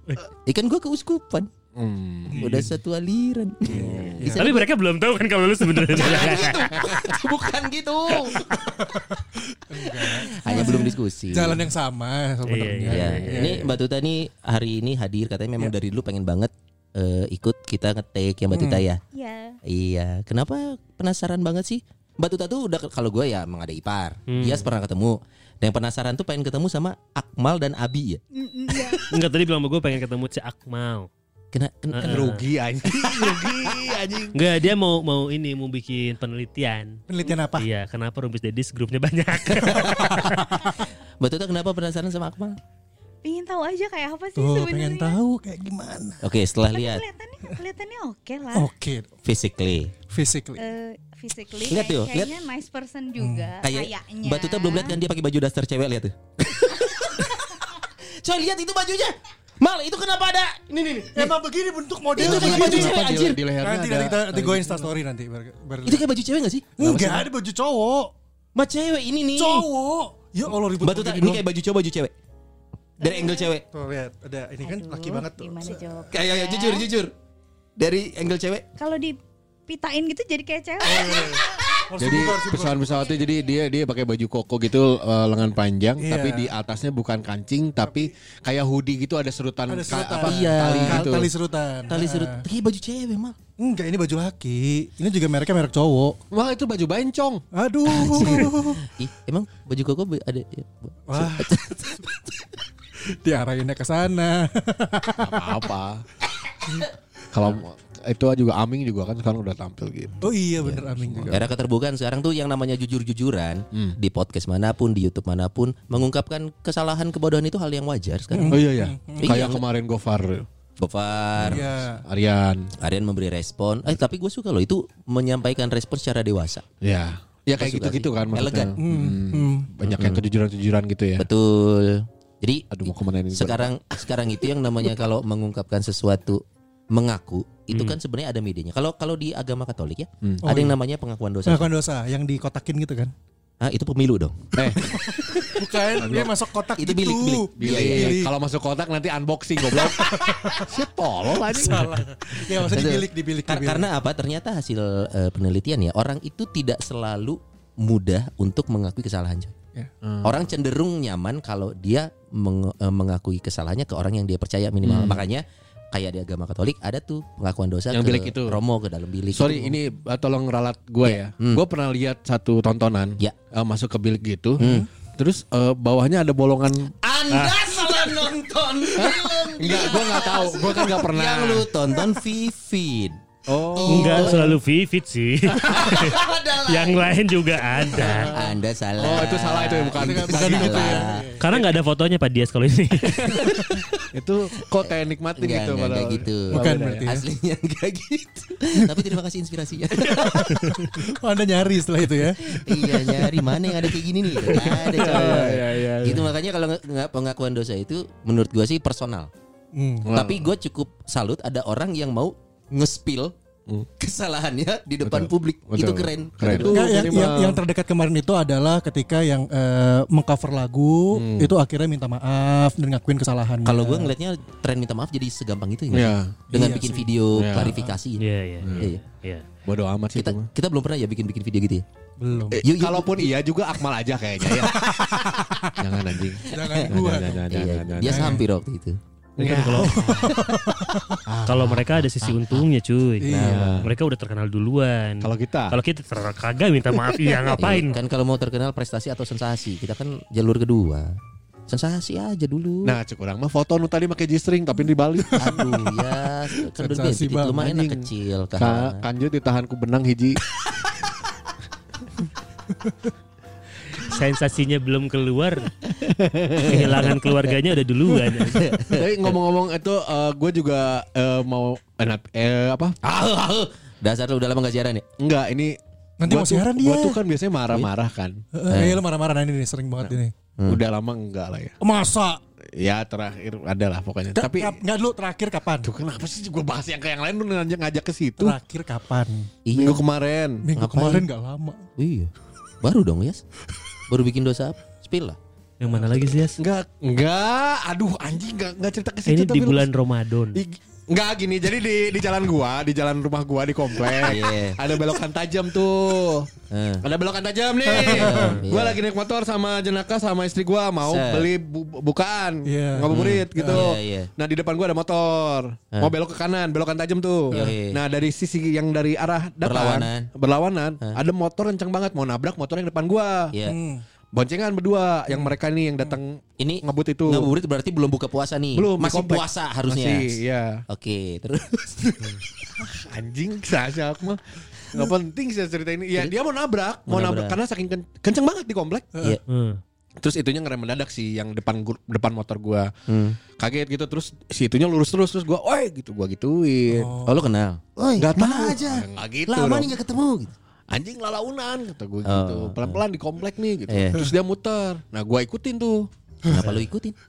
Ikan gua keuskupan. Hmm. Iya. Udah satu aliran. Di sana Tapi mereka belum tahu kan kalau lu sebenarnya. Bukan gitu. Hanya belum diskusi. Jalan yang sama Iya, Iya. sebenarnya. Ya, ini Mbak Tuta nih hari ini hadir katanya memang dari dulu pengen banget eh, ikut kita ngetek ya Mbak Tuta Hmm. ya. Iya. Iya, kenapa penasaran banget sih? Mbak Tuta tuh udah kalau gue ya emang ada ipar. Iya pernah ketemu. Dan yang penasaran tuh pengen ketemu sama Akmal dan Abi ya. Iya. Enggak tadi bilang sama gue pengen ketemu si Akmal. Kena, kena, kena- Rugi anjing, rugi anjing. Enggak, dia mau mau ini mau bikin penelitian. Penelitian apa? Iya, kenapa Rumpis Dedis grupnya banyak? Mbak Tuta kenapa penasaran sama Akmal? Pengen tahu aja kayak apa sih Tuh, sebenarnya. pengen tahu kayak gimana. Oke, setelah Tapi Oh, lihat Oh. kelihatannya kelihatannya oke lah. Oke, physically. physically. Eh, physically Lihat tuh, kayak- kayaknya nice person juga Kayak kayaknya. Mbak Tuta belum lihat kan dia pakai baju daster cewek lihat tuh. Coy lihat itu bajunya. Mal, itu kenapa ada? Ini nih. nih. Emang begini bentuk Itu modelnya kayak baju cewek anjir. Di Iya. lehernya Nanti ada. nanti kita nanti gue insta story nanti bar- bar- Itu kayak baju cewek gak sih? Enggak, ada baju cowok. Mbak cewek ini nih. Cowok. Ya Allah ribut. Mbak Tuta ini kayak baju cowok baju cewek. Dari angle cewek. Tuh lihat, ada ini kan laki banget tuh. Gimana jawab? Kayak ya, jujur jujur. Dari angle cewek. Kalau dipitain gitu jadi kayak cewek. Oh, iya. Harus Jadi dibuka, harus dibuka. pesawat-pesawatnya jadi dia dia pakai baju koko gitu eh, lengan panjang Iya. tapi di atasnya bukan kancing tapi kayak hoodie gitu ada serutan, Ada ka- serutan. apa Iya. tali Kal- gitu. Tali serutan. Tali serut. Ah. Kayak baju cewek mal. Enggak, ini baju laki. Ini juga mereknya merek cowok. Wah itu baju bencong. Aduh. Ih, emang baju koko be- ada ya, bu- Wah. Diarahinnya ke sana. Apa? Kalau itu juga Aming juga kan sekarang udah tampil gitu. Oh iya bener Ya, Aming. Era keterbukaan sekarang tuh yang namanya jujur-jujuran di podcast manapun, di YouTube manapun mengungkapkan kesalahan kebodohan itu hal yang wajar sekarang. Oh iya ya. Iya. Kayak kemarin Gofar, Gofar, Iya. Aryan. Aryan memberi respon. Eh tapi gue suka loh itu menyampaikan respon secara dewasa. Ya. Ya kayak Suka gitu-gitu sih. kan maksudnya. Elegan. Hmm. Banyak yang kejujuran-kejujuran gitu ya. Betul. Jadi Aduh mau kemana ini? sekarang sekarang itu yang namanya kalau mengungkapkan sesuatu mengaku itu Hmm. kan sebenarnya ada medianya. Kalau kalau di agama Katolik ya, ada yang namanya pengakuan dosa. Pengakuan dosa yang dikotakin gitu kan? Ah, itu pemilu dong. Eh, Bukan, dia masuk kotak Itu gitu. Iya, bilik, bilik. Billy. Kalau masuk kotak nanti unboxing goblok. Siapa tolol anjing. Salah. Ya maksudnya Betul. dibilik, dibilik, Kar- karena apa? Ternyata hasil eh, penelitian ya, orang itu tidak selalu mudah untuk mengakui kesalahan. coy. Ya. Orang cenderung nyaman kalau dia meng- eh, mengakui kesalahannya ke orang yang dia percaya minimal. Makanya kayak di agama Katolik ada tuh pengakuan dosa Yang ke bilik itu. Romo ke dalam bilik. Sorry, itu. ini uh, tolong ralat gue ya. Gue pernah lihat satu tontonan Ya. uh, masuk ke bilik gitu. Terus uh, bawahnya ada bolongan. Ah. Anda salah nonton film. Enggak, gue nggak tahu. Gue kan nggak pernah. Yang lu tonton Vivid. Oh, Enggak selalu vivid sih. yang lain juga ada. Ah, Anda salah. Oh, itu salah itu ya, bukan. Bukan Salah. gitu ya. Karena nggak ada fotonya Pak Dias kalau ini. itu kok kayak nikmatin Enggak, enggak, gitu. enggak padahal. gitu. Bukan beda ya. berarti ya. Aslinya enggak gitu. Tapi terima kasih inspirasinya. Oh, anda nyari setelah itu ya. iya nyari mana yang ada kayak gini nih. Nggak ada coy. iya, iya, iya. Itu makanya kalau nge- nge- pengakuan dosa itu menurut gua sih personal. Hmm. Wow. Tapi gua cukup salut ada orang yang mau nge-spill kesalahannya di depan Hmm. Betul. publik. Itu Betul. keren. Gitu. Keren. Itu Tuh, Nggak, yang, jadi yang, mah- yang terdekat kemarin itu adalah ketika yang eh, mengcover lagu itu akhirnya minta maaf dan ngakuin kesalahan. Hmm. Kalau gue ngelihatnya tren minta maaf jadi segampang itu ya. Iya. Dengan Iya bikin sih. video Iya. klarifikasi. Iya, iya. Iya, iya. Iya. Bodoh amat sih Kita itu mah. kita belum pernah ya bikin-bikin video gitu ya. belum. Eh, Yuk, yuk. Kalaupun iya juga Akmal aja kayaknya ya. jangan anjing. Jangan gua. jangan, jangan, Iya, jangan, jangan. dia hampir waktu itu. Ini kan kalau kalau mereka ada sisi untungnya cuy. Nah, mereka udah terkenal duluan. Kalau kita? kalau kita terkagak minta maaf ya Iya, ngapain? Kan kalau mau terkenal prestasi atau sensasi, kita kan jalur kedua. Sensasi aja dulu. Nah, cukup orang mah foto nu tadi pakai G-string tapi dibalik. Aduh ya, kan dulu Sensasi dia banget, lumayan lah anjing. kecil Ka kan. kanjut ditahan ku benang hiji. Sensasinya belum keluar. Kehilangan keluarganya udah duluan. Tapi ngomong-ngomong itu gue juga eh, mau enak eh, apa? Dasar lu udah lama gak siaran ya? Enggak, ini Nanti mau gua tuh- siaran Gua dia. tuh kan biasanya marah-marah kan. Eh, lu marah-marah nah ini nih, sering banget ini. Hmm. Udah lama enggak lah ya. Masa? Ya terakhir adalah pokoknya. Tapi Tapi nggak dulu terakhir kapan? Duh, kenapa sih gue bahas yang ke yang lain lu ngajak ngajak ke situ? Terakhir kapan? Iya. Minggu kemarin. Minggu Ngapain? kemarin nggak lama. Iya. Baru dong, Yas. Baru bikin dosa apa? Spill lah. Yang mana lagi sih, Yas? Enggak, enggak. Aduh, anjing enggak enggak cerita ke situ Ini di lu- bulan Ramadan. I- Enggak gini, jadi di di jalan gua, di jalan rumah gua di komplek, Iya. ada belokan tajam tuh. Eh. Iya. Ada belokan tajam nih. Gua lagi naik motor sama jenaka sama istri gua mau Set. beli bu- bukaan, Iya. ngabuburit gitu. Iya, iya. Eh. Nah, di depan gua ada motor. Mau belok ke kanan, belokan tajam tuh. Yoi. Nah, dari sisi yang dari arah Iya, Berlawanan. Eh. depan berlawanan, ada motor kenceng banget mau nabrak motor yang depan gua. Iya. Boncengan berdua yang mereka nih yang datang Ini ngebut itu. Ngeburit berarti belum buka puasa nih. Belum, di masih komplek. puasa harusnya. Masih, iya. Oke, terus anjing Sasha aku mah nggak penting sih cerita ini ya dia mau nabrak mau nabrak. nabrak, karena saking ken- kenceng banget di komplek Iya. Hmm. terus itunya ngerem mendadak sih yang depan gu- depan motor gua Hmm. kaget gitu terus si itunya lurus terus terus gua oi gitu gua gituin Oh, lu kenal? Oi, Nggak mana tahu. aja. Nggak gitu Lama dong. nih gak ketemu gitu. anjing lalaunan kata gua gitu pelan pelan di komplek nih gitu Oh. Iya. terus dia muter nah gua ikutin tuh Kenapa lu ikutin?